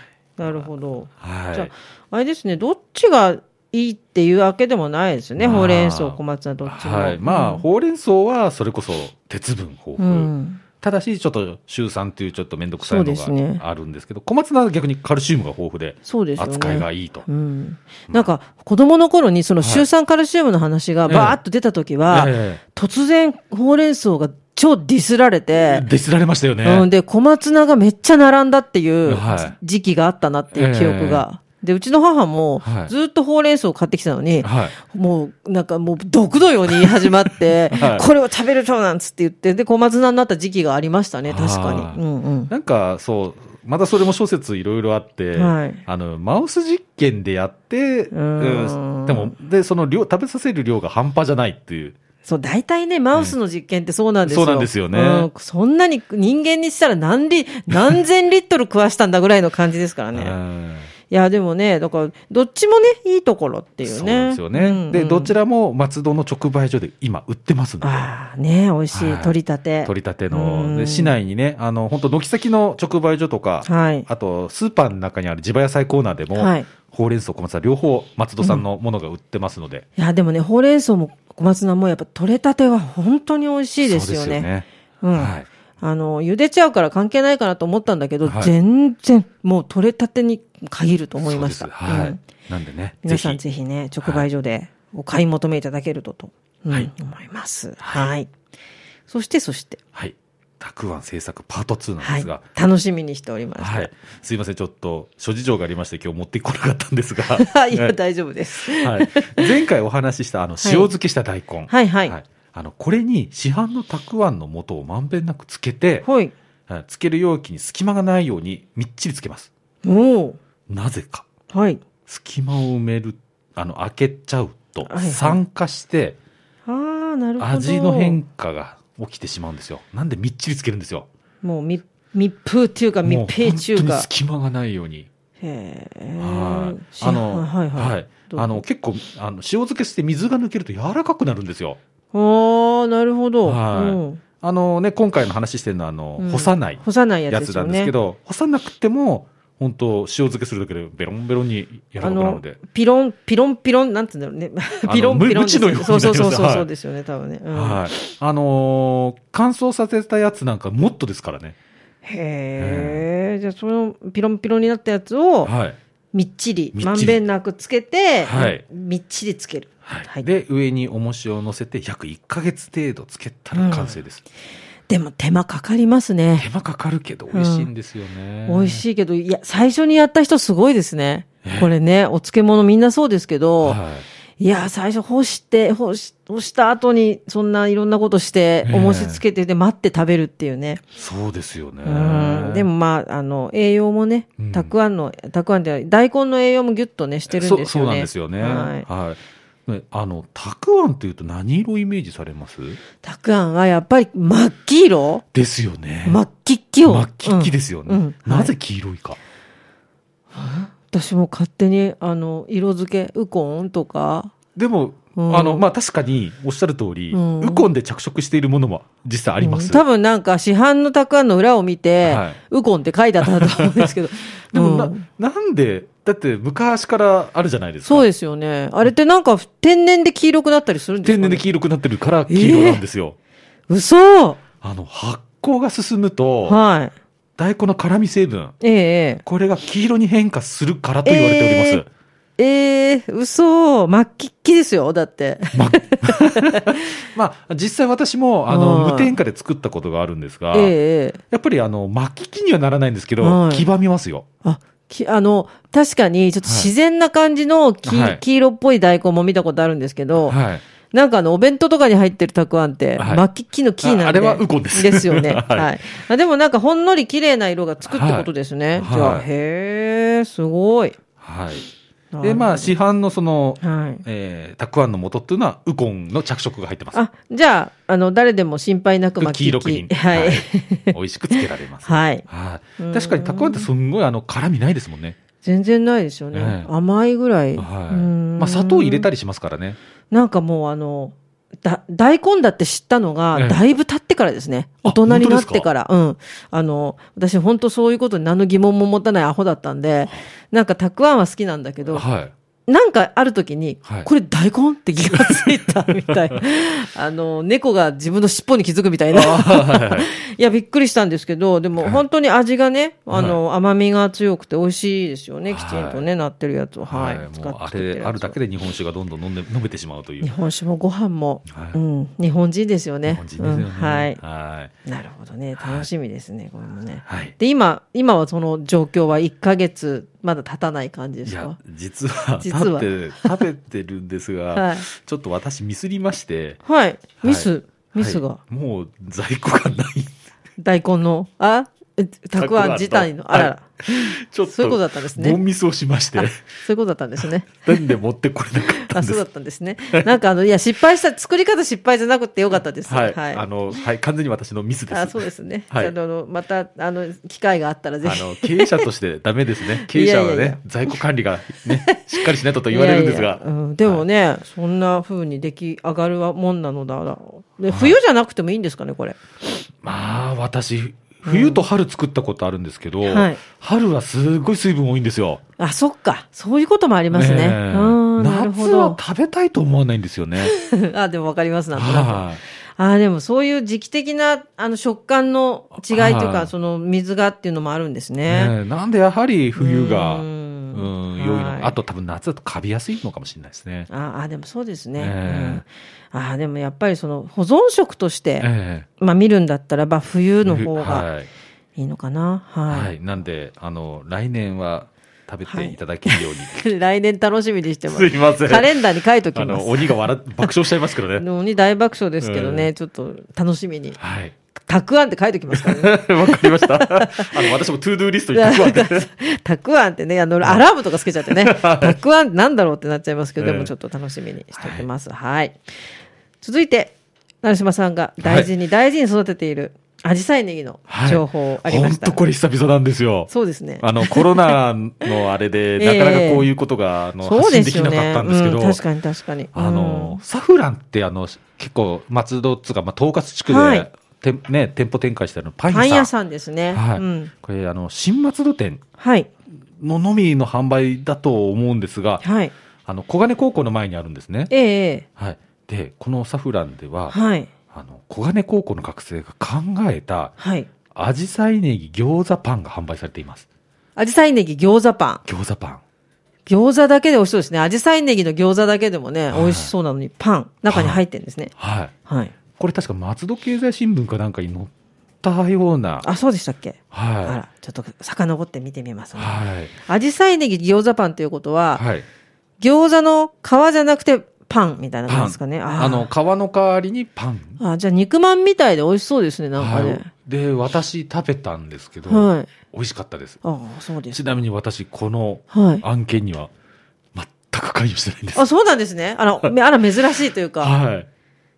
なるほど。はじゃい。あ、あれですね、どっちがいいっていうわけでもないですね。まあほうれん草、小松菜、どっちも。はい。まあ、ほうれん草は、それこそ鉄分豊う富。ん。ただし、ちょっと、シュウ酸っていうちょっとめんどくさいそうのですねがあるんですけど、小松菜は逆にカルシウムが豊富で、そうですよね。扱いがいいとう。ん。なんか、子供の頃に、その、はいシュウ酸カルシウムの話がバーっと出た時は、え突然、ほうれん草が超ディスられえて、ディスられましたよね。うん、で、小松菜がめっちゃ並んだっていうはい時期があったなっていう記憶が。で、うちの母もは、いずっとほうれん草を買ってきたのに、はい。もう、なんかもう、毒のように言い始まって、 はいこれを食べるとなんつって言って、で、小松菜になった時期がありましたね、確かはいに。うんうん。なんか、そう、またそれも諸説いろいろあって、はいあの、マウス実験でやって、んうんでも、で、その量、食べさせる量が半端じゃないっていう。そう、大体ね、マウスの実験ってそうなんですよ。うんそうなんですよねうんそんなに人間にしたら何リ、何千リットル食わしたんだぐらいの感じですからうね。んいや、でもね、だから、どっちもね、いいところっていうね。そうなんですよね。で、どちららも松戸の直売所で今売ってますので。ああ、ね、美味しい、はい取りたて。取り立てうんの、で市内にね、あの、本当軒先の直売所とか、はいあと、スーパーの中にある地場野菜コーナーでも、はいほうれん草、小松菜、両方、松戸さんのものが売ってますので。いや、でもね、ほうれん草も小松菜もやっぱ取れたては本当に美味しいですよそうですよね。ね。うんはい。あの、茹でちゃうから関係ないかなと思ったんだけど、はい全然もう取れたてに限ると思いました。そうですはい。うんなんでね。皆さんぜぜひね、直売所でお買い求めいただけるとと、うんはい思います。はい。そして、そしてひ、はい。たくあん制作パート2なんはでいすが。。楽しみにしております。はい。すいません。ちょっと、諸事情がありまして、今日持ってこなかったんです が。はい。いや、ね大丈夫です。はい。前回お話しした、あの、塩漬けした大根。はいはいあの、これに市販のたくあんの素をまんべんなくつけて、はい。はいつける容器に隙間がないようにみっちりつけます。おうなぜか。はい。隙間を埋める、あの、開けちゃうとはいは、い酸化して、ああ、なるほど。味の変化が起きてしまうんですよ。なんでみっちりつけるんですよ。もう密密封っていうかもう密閉中本当か。に隙間がないように。へえ。はい。市販あの、ははいいはい。どうあの、結構、あの、塩漬けして水が抜けると柔らかくなるんですよ。ああ、なるほど。はいうんあのね、今回の話してるのは、あの、干さない干さないややつでつすなよんですねけ。ど、干さなくても、本当塩漬けするだけでベロンベロンに柔らあかくなるのので。ピロンピロンピロンなんつうんだろうねの ピロンピロンむ無知のようになりますそうそうそうそうはいそうですよね多分ね、うんはい。あのー乾燥させたやつなんかもっとですからね。へえじゃあそのピロンピロンになったやつをはい。みっちりみっちりまんべんなくつけて、はいみっちりつける、はい、で、上に重しを乗せて約1ヶ月程度つけたら完成です。でも手間かかりますね手間かかるけど美味しいんですよね。美味い。しいけどいや最初にやった人すごいですねこれねお漬物みんなそうですけど、はいいや、最初干して、干し、干した後に、そんないろんなことしてえ、え重しつけて、で、待って食べるっていうね。そうですよねうん。。でもまあ、あの、栄養もねうん、たくあんの、たくあんではない、大根の栄養もギュッとね、してるんですよね。そうそうなんですよね。はい。はい。ねあの、たくあんっていうと何色イメージされますたくあんはやっぱり真っ黄色ですよね。真っ黄っ黄を。真っ黄々ですよね、うんうんなぜ黄色いか。うん私も勝手に、あの、色付け、ウコンとか、でも、うんあの、まあ、確かにおっしゃる通り、うんウコンで着色しているものも実際あります。うん多分なんか市販のたくあんの裏を見て、はい。ウコンって書いてあったと思うんですけど でもな、うんなんで、だって昔からあるじゃないですか。そうですよね。あれってなんか天然で黄色くなったりするんですか、天ね、然で黄色くなってるから黄色なんですよ。嘘あの、発酵が進むと、はい。大根の辛味成分、ええこれが黄色に変化するからと言われております。ええええ嘘真っ黄っ黄ですよだって。まあ、実際私も、あの、はい無添加で作ったことがあるんですが、ええええやっぱりあの、巻き木にはならないんですけど、はい黄ばみますよ。あ、き、あの、確かにちょっと自然な感じの黄,、はい黄色っぽい大根も見たことあるんですけど、はい。なんかあの、お弁当とかに入ってるたくあんって、はい真っ黄っ黄の黄なんで。ああれはウコンですです よね。はいはい。あでもなんかほんのり綺麗な色がつくってことですね。はいじゃはあ、いへえ、すごい。はい。で、まあ、市販のその、はい。えー、たくあんの元っていうのは、ウコンの着色が入ってます。あ、じゃあ、あの、誰でも心配なく巻き黄色くに、はい。 美味しくつけられます。はい。はい確かにたくあんってすんごいあの辛みないですもんね。全然ないですよね。ええ甘いぐらい。はい。うんまあ砂糖入れたりしますからね。なんかもうあの、だ、大根だって知ったのが、ええだいぶ経ってからですね。あ大人になってから。うん。あの、私本当そういうことに何の疑問も持たないアホだったんで、なんかたくあんは好きなんだけど、はい。なんかある時に、はいこれ大根って気がついたみたい な。あの、猫が自分の尻尾に気づくみたいな。 いや、びっくりしたんですけど、でもはい本当に味がね、あの、甘みが強くて美味しいですよね。はいきちんとね、なってるやつを。は。はいい。使もうっあてるやつれ、あるだけで日本酒がどんどん飲んで、飲めてしまうとい日う。本酒もご飯も、はいうん、日本人ですよね。日本人ですよね。うんはい。はい。なるほどね。楽しみですね、これもね。はい。で、今、今はその状況は1ヶ月、まだ経たない感じでいすやか、実は、実は立って、食べてるんですが、 はいちょっと私ミスりまして、はい。ミス、ミスはが。いもう在庫がない。大根の、あえたくあん自体の、たくああんとらら。ちょっ と、そういうことだったんですねボンミスをしましてあ、そういうことだったんですね。なんで持ってこ れなかったあ、んでそうだすったんですね。なんかあの、いや、失敗した、作り方失敗じゃなくてよかったです。はい、あの、はい、完全に私のミスです。あそうですね。はいじゃあ、あの、また、あの、機会があったらぜあひ。の経営者としてダメですね。経営者はね、いやいやいや在庫管理がね、しっかりしないとと言われるんですいがやい。やうんでもね、そんな風に出来上がるはもんなのだら。で、冬じゃなくてもいいんですかね、これ。まあ、私、冬と春作ったことあるんですけど、はい春はすごい水分多いんですよ。あ、そっか。そういうこともありますね。えうん、なるほ夏はど。食べたいと思わないんですよ ね。あ、でもわかります、なんとなく。はあーでもそういう時期的なあの食感の違いというはか、いその水がっていうのもあるんですい、ね。ねえなんでやはり冬が、ううんん、良いのはいか。あと多分夏だとカビやすいのかもしれないですね。ああ、でもそうですね。えうん、ああ、でもやっぱりその保存食として、えまあ見るんだったらば冬えの方がはい。いいのかな。はい。はい。なんで、あの、来年は食べていただけるように。 来年楽しみにしてます。すいませんカレンダーに書いときあますの、。鬼が笑っ爆笑しちゃいますけ どね。のに大爆笑ですけどね、うちょっと楽しみに。はい。 たくあんって書いときますからね。わかりました。あの、私もトゥードゥーリストに書くわけです。 たくあんってね、あの、アラームとかつけちゃって ね。たくあんってなんだろうってなっちゃいますけど、ええでもちょっと楽しみにしておきます。はい。続いて、成島さんが大事に大事に育てている、アジサイネギのはい情報ありました。本当これ久々なんですよ。そうですね。あの、コロナのあれで、 ええなかなかこういうことが、あの、そう発で信ですよきなかっね。たんですけど、うん、確かに確かに。あの、サフランって、あの、結構、松戸っつうか、まあ、東葛地区で、はいてね、店舗展開してあるパン屋パさん。ン屋さんですね。はい。うん。これ、あの、新松戸店はい。ののみの販売だと思うんですが、はい。あの、小金高校の前にあるんですね。えええはい。で、このサフランでえは、はい。あの、小金高校の学生が考えた、はい。アジサイネギ餃子パンが販売されています。アジサイネギ餃子パン。餃子パン。餃子だけで美味しそうですね。アジサイネギの餃子だけでもね、はい美味しそうなのにパン、中に入ってるんですね。はい。はい。これ確か松戸経済新聞かなんかに載ったような。あ、そうでしたっけあはら、ちょっと遡って見てみますい。ね。はい。アジサイネギ餃子パンということは、はい。餃子の皮じゃなくてパンみたいな感じですかね。あーあの、皮の代わりにパン。あ、じゃあ肉まんみたいで美味しそうですね、なんかはねい。。で、私食べたんですけど、はい。美味しかったです。ああ、そうです。ちなみに私、このはい。案件には全く関与してないんです。あ、そうなんですね。あ ら、めあら珍しいというか。はい。